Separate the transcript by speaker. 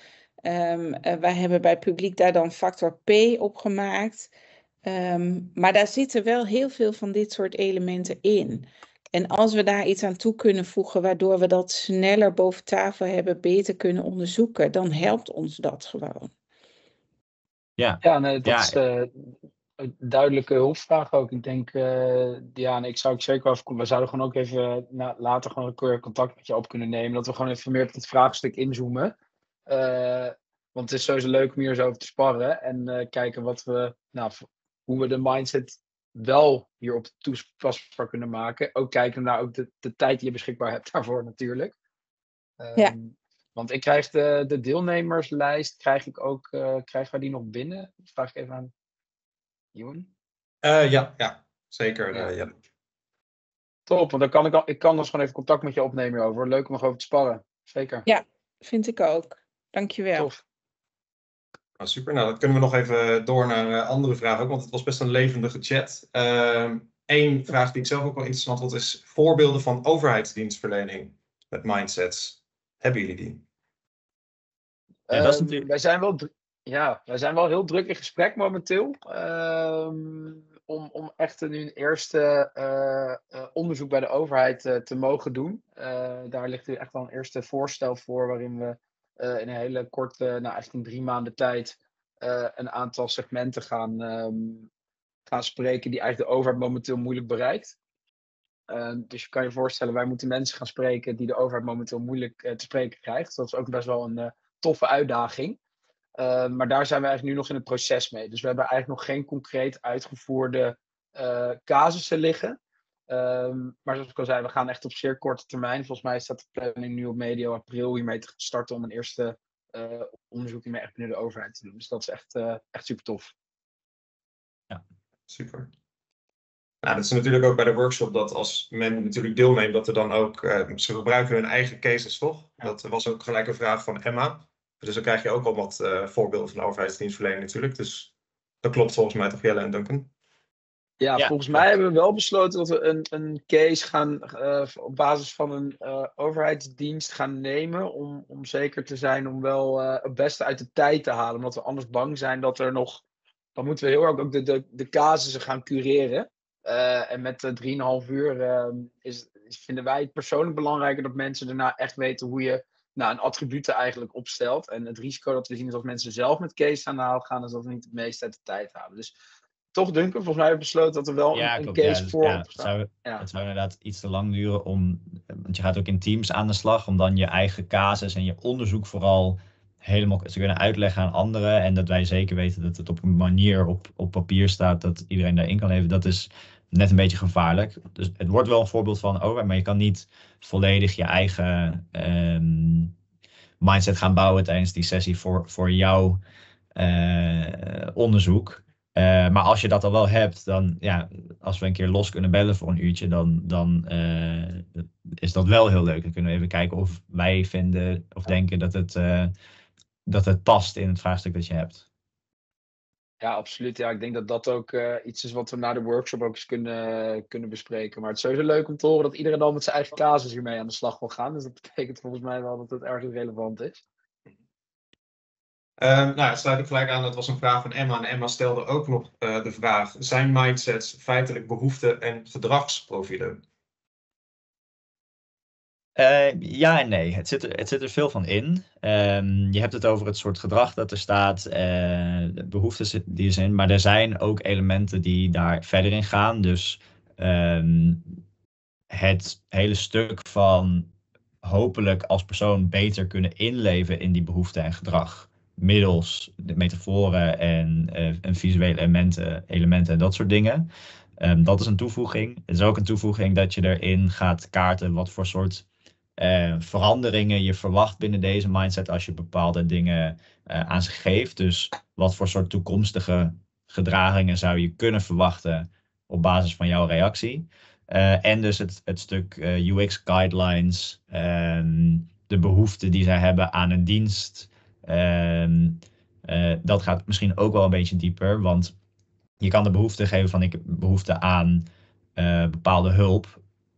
Speaker 1: Eh, wij hebben bij publiek daar dan factor P op gemaakt. Ehm, maar daar zitten wel heel veel van dit soort elementen in. En als we daar iets aan toe kunnen voegen, waardoor we dat sneller boven tafel hebben, beter kunnen onderzoeken, dan helpt ons dat gewoon.
Speaker 2: Ja,
Speaker 3: Ja, nee, dat
Speaker 2: Ja.
Speaker 3: is eh, een duidelijke hulpvraag ook. Ik denk, eh Diana, ik zou ik zeker wel even, we zouden gewoon ook even na, later gewoon een keer contact met je op kunnen nemen. Dat we gewoon even meer op dit vraagstuk inzoomen. Eh, want het is sowieso leuk om hier zo over te sparren en eh, kijken wat we, nou, hoe we de mindset wel hierop toepasbaar kunnen maken. Ook kijken naar ook de, de tijd die je beschikbaar hebt daarvoor natuurlijk.
Speaker 1: Ja.
Speaker 3: Ehm, want ik krijg de, de deelnemerslijst, krijg ik ook, eh, krijgen wij die nog binnen? Dat vraag ik even aan Joen.
Speaker 4: Eh, ja, ja, zeker.
Speaker 3: Ja.
Speaker 4: eh, ja.
Speaker 3: Top, want dan kan ik, al, ik kan dus gewoon even contact met je opnemen hierover. Leuk om nog over te sparren. Zeker.
Speaker 1: Ja. Vind ik ook. Dankjewel.
Speaker 3: Tof.
Speaker 4: Nou, super. Nou, dan kunnen we nog even door naar eh, andere vragen ook, want het was best een levendige chat. Eén vraag die ik zelf ook wel interessant vond is voorbeelden van overheidsdienstverlening met mindsets. Hebben jullie die?
Speaker 2: Ja, dat is
Speaker 3: Ehm,
Speaker 2: natuurlijk-
Speaker 3: wij, zijn wel, ja, wij zijn wel heel druk in gesprek momenteel. ehm, om, om echt nu een eerste eh, eh, onderzoek bij de overheid eh, te mogen doen. Eh, daar ligt nu echt wel een eerste voorstel voor, waarin we in een hele korte, nou eigenlijk in drie maanden tijd, eh, een aantal segmenten gaan, ehm, gaan spreken die eigenlijk de overheid momenteel moeilijk bereikt. Eh, dus je kan je voorstellen, wij moeten mensen gaan spreken die de overheid momenteel moeilijk eh, te spreken krijgt. Dat is ook best wel een eh, toffe uitdaging. Eh, maar daar zijn we eigenlijk nu nog in het proces mee. Dus we hebben eigenlijk nog geen concreet uitgevoerde eh, casussen liggen. Ehm, maar zoals ik al zei, we gaan echt op zeer korte termijn. Volgens mij staat de planning nu op medio april hiermee te starten om een eerste eh, onderzoek hiermee echt binnen de overheid te doen. Dus dat is echt, eh, echt super tof.
Speaker 4: Super. Nou, dat is natuurlijk ook bij de workshop dat als men natuurlijk deelneemt, dat er dan ook, eh, ze gebruiken hun eigen cases, toch?
Speaker 3: Ja.
Speaker 4: Dat was ook gelijk een vraag van Emma. Dus dan krijg je ook al wat eh, voorbeelden van de overheidsdienstverlening natuurlijk. Dus dat klopt volgens mij toch Jelle en Duncan?
Speaker 3: Ja,
Speaker 2: Ja,
Speaker 3: volgens mij hebben we wel besloten dat we een, een case gaan eh, op basis van een eh, overheidsdienst gaan nemen. Om, om zeker te zijn om wel eh, het beste uit de tijd te halen. Omdat we anders bang zijn dat er nog. Dan moeten we heel erg ook de, de, de casussen gaan cureren. En met de 3,5 uur is, is- vinden wij het persoonlijk belangrijker dat mensen daarna echt weten hoe je nou, een attributen eigenlijk opstelt. En het risico dat we zien is dat mensen zelf met case aan de haal gaan, is dat we niet het meeste uit de tijd halen. Dus toch, Duncan, volgens mij hebben we besloten dat er wel
Speaker 2: Ja,
Speaker 3: een,
Speaker 2: klopt.
Speaker 3: case
Speaker 2: ja,
Speaker 3: voor
Speaker 2: ja, het, zou,
Speaker 3: Ja.
Speaker 2: het zou inderdaad iets te lang duren om, want je gaat ook in teams aan de slag, om dan je eigen casus en je onderzoek vooral helemaal te kunnen uitleggen aan anderen. En dat wij zeker weten dat het op een manier op, op papier staat dat iedereen daarin kan leven. Dat is net een beetje gevaarlijk. Dus het wordt wel een voorbeeld van over, maar je kan niet volledig je eigen ehm, mindset gaan bouwen tijdens die sessie voor, voor jouw eh, onderzoek. Eh, maar als je dat al wel hebt, dan ja, als we een keer los kunnen bellen voor een uurtje, dan, dan eh, is dat wel heel leuk. Dan kunnen we even kijken of wij vinden of denken dat het, eh, dat het past in het vraagstuk dat je hebt.
Speaker 3: Ja, absoluut. Ja, ik denk dat dat ook iets is wat we na de workshop ook eens kunnen, kunnen bespreken. Maar het is sowieso leuk om te horen dat iedereen al met zijn eigen casus hiermee aan de slag wil gaan. Dus dat betekent volgens mij wel dat het erg relevant is.
Speaker 4: Ehm, nou, het sluit ook gelijk aan. Dat was een vraag van Emma. En Emma stelde ook nog eh, de vraag: zijn mindsets feitelijk behoeften en gedragsprofielen?
Speaker 2: Eh, ja en nee. Het zit, er, het zit er veel van in. Ehm, je hebt het over het soort gedrag dat er staat, de behoeftes die er zijn, maar er zijn ook elementen die daar verder in gaan. Dus ehm, het hele stuk van hopelijk als persoon beter kunnen inleven in die behoeften en gedrag. Middels de metaforen en, eh, en visuele elementen, elementen en dat soort dingen. Ehm, dat is een toevoeging. Het is ook een toevoeging dat je erin gaat kaarten wat voor soort eh, veranderingen je verwacht binnen deze mindset als je bepaalde dingen eh, aan ze geeft. Dus wat voor soort toekomstige gedragingen zou je kunnen verwachten op basis van jouw reactie. En dus het, het stuk UX guidelines, ehm, de behoeften die zij hebben aan een dienst. Ehm, eh, dat gaat misschien ook wel een beetje dieper, want je kan de behoefte geven van ik heb behoefte aan eh, bepaalde hulp.